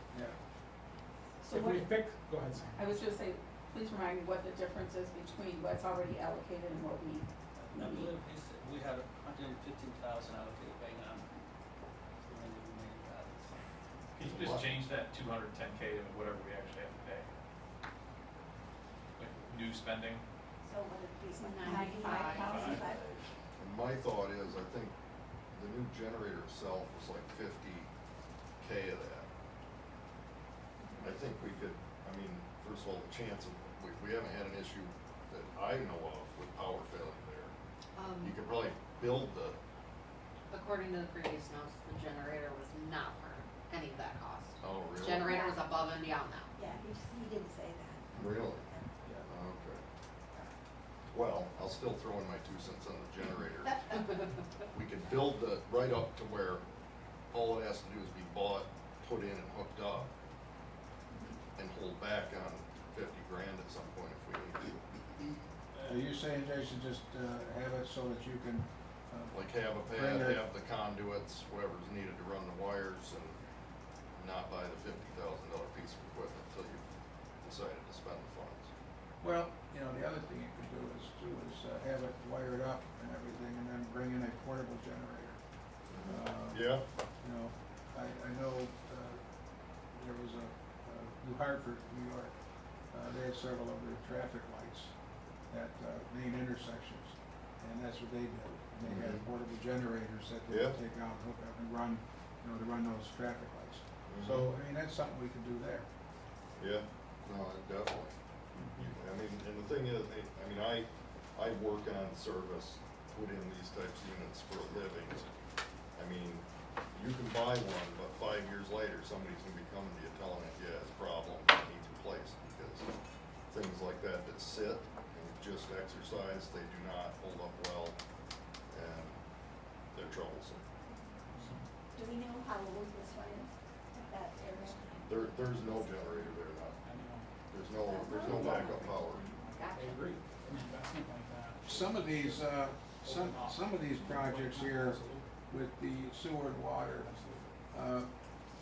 Yeah. So If what, we pick, go ahead, Sam. I was gonna say, please remind me what the difference is between what's already allocated and what we, I believe he said we had a hundred and fifteen thousand allocated by now. So then we made it out. Can you just change that two hundred and ten K to whatever we actually have to pay? Like, new spending, So would it be It's ninety-five 95,000. thousand? And my thought is, I think the new generator itself was like fifty K of that. I think we could, I mean, first of all, the chance of, we, we haven't had an issue that I know of with power failing there. Um, You could probably build the, according to the previous notes, the generator was not part of any of that cost. oh, really? Generator was above and beyond that. Yeah, he just, he didn't say that. Really? Yeah. Okay. Well, I'll still throw in my two cents on the generator. We could build the, right up to where all it has to do is be bought, put in and hooked up, and hold back on fifty grand at some point if we need to. Are you saying, Jason, just uh, have it so that you can, uh, Like have a Bring pad, it. have the conduits, whatever's needed to run the wires, and not buy the fifty thousand dollar piece of equipment until you've decided to spend the funds. well, you know, the other thing you could do is, too, is uh, have it wired up and everything, and then bring in a portable generator. Uh, Yeah. You know, I, I know, uh, there was a, uh, New Hartford, New York, uh, they had several of their traffic lights at, uh, main intersections. And that's what they did. And They had Mhm. portable generators that they would Yeah. take out, hook up and run, you know, to run those traffic lights. So, I mean, that's something we could do there. Yeah, no, I definitely. I mean, and the thing is, I, I mean, I, I work on service, put in these types of units for a living. I mean, you can buy one, but five years later, somebody's gonna be coming to you telling you, yeah, it's a problem, it needs replaced, because things like that that sit and just exercise, they do not hold up well, and they're troublesome. Do we know how old this one is? That area? There, there's no generator there now, I know, there's no, there's no backup power. I agree, an investment like that. Some of these, uh, some, some of these projects here with the sewer and water, Uh, and